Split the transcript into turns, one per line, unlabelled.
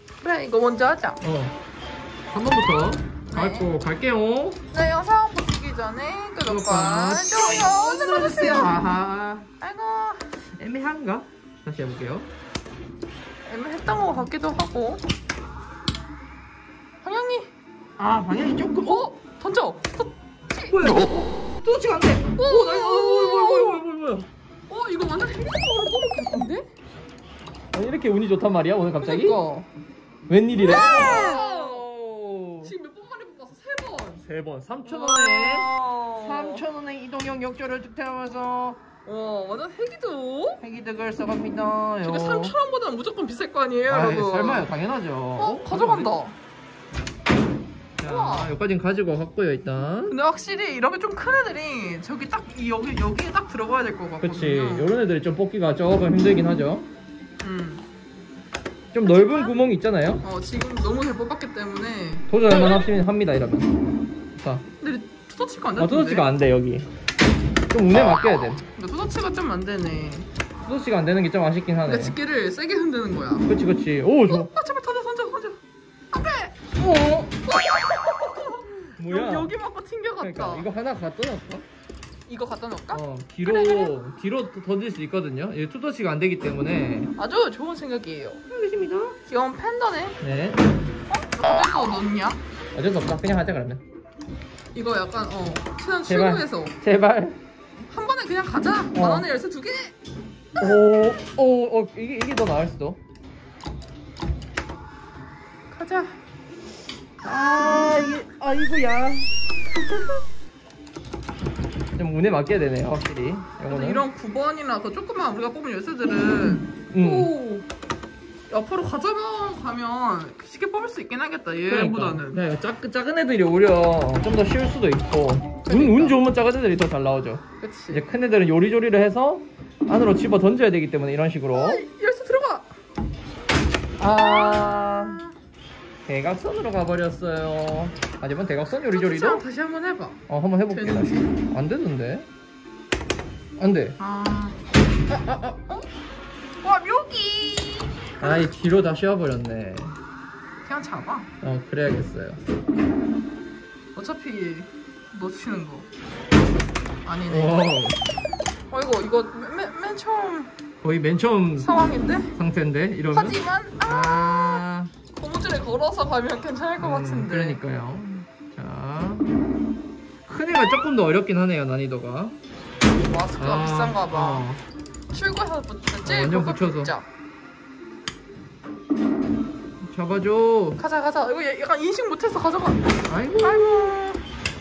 그래, 이거 먼저 하자.
어. 3번부터 밟고 갈게요.
네, 영상 보시기 전에 구독과 좋아요 눌러주세요.
아하.
아이고,
애매한가? 다시 해볼게요.
애매했던 것 같기도 하고. 방향이,
아, 방향이 조금, 어?
어? 던져! 터-
뭐야? 또치가 안 돼. 오, 나이스. 어, 뭐야, 뭐야, 뭐야, 뭐야.
어, 이거 완전 행동으로 뽑았겠는데?
아니, 이렇게 운이 좋단 말이야, 오늘 갑자기?
그러니까.
웬일이래?
3번
3,000원에 3,000원에 이동형 역조를 득템하면서
와 완전 회기도
해기득을 써갑니다.
저게 3,000원보다는 무조건 비쌀 거 아니에요
아이,
여러분
설마요 당연하죠.
어? 가져간다 자, 와,
여기까지는 가지고 갔고요 일단.
근데 확실히 이러면 좀 큰 애들이 저기 딱 여기 여기에 딱 들어가야 될 것 같거든요
그치 요런 애들이 좀 뽑기가 조금 힘들긴 하죠.
음.
좀 넓은 구멍 있잖아요.
어 지금 너무 잘 뽑았기 때문에
도전만 합니다 이러면. 자,
근데 투더치가 안
아,
되는데.
투더치가 안 돼, 여기. 좀 운에 맡겨야 돼.
근데 투더치가 좀 안 되네.
투더치가 안 되는 게 좀 아쉽긴 하네.
그러니까 집게를 세게 흔드는 거야.
그치, 그치. 오, 좋아.
어, 아 제발 던져 던져 던져. 안 돼.
어? 뭐야?
여기 맞고 튕겨갔다.
그러니까 이거 하나 갖다 놓을까?
이거 갖다 놓을까?
어, 뒤로 뒤로 던질 수 있거든요. 이 투더치가 안 되기 때문에.
아주 좋은 생각이에요.
알겠습니다.
귀여운 팬더네.
네.
어디 거 넣냐?
어쩔 수 없다. 그냥 하자 그러면.
이거 약간 어 친한
제발.
출구에서
제발.
한 번에 그냥 가자. 만 원에 열쇠 두 개.
오, 오, 어, 이게 이게 더 나을 수도.
가자.
아, 이게 아이고야. 좀 운에 맡겨야 되네요, 확실히.
이런 9번이나 그 조그만 우리가 뽑은 열쇠들은
음.
오 옆으로 가져가 가면 쉽게 뽑을 수 있긴 하겠다 얘보다는.
그러니까. 작, 작은 애들이 오히려 좀 더 쉬울 수도 있고. 운,
그러니까.
운 좋으면 작은 애들이 더 잘 나오죠.
그치.
이제 큰 애들은 요리조리를 해서 안으로 집어 던져야 되기 때문에 이런 식으로.
열쇠 들어가!
아 대각선으로 가버렸어요. 하지만 대각선 요리조리도?
투투치랑 다시 한번 해봐.
어 한번 해볼게
되는
다시. 안 되는데? 안돼.
아, 아, 아, 어?
아이 뒤로 다 쉬어버렸네.
그냥 잡아.
어 그래야겠어요.
어차피 놓치는 거.
오
아니네. 어 이거 이거 맨, 맨, 맨 처음
거의 맨 처음
상황인데?
상태인데 이러면?
하지만 아
아.
고무줄에 걸어서 가면 괜찮을 것
음,
같은데.
그러니까요. 자, 큰 애가 조금 더 어렵긴 하네요 난이도가.
마스크가
아,
비싼가 봐.
어.
출구에서 붙- 제일
완전 붙여서.
붙자.
잡아줘.
가자 가자 이거 얘- 약간 인식 못해서 가져가
아이고.
아이고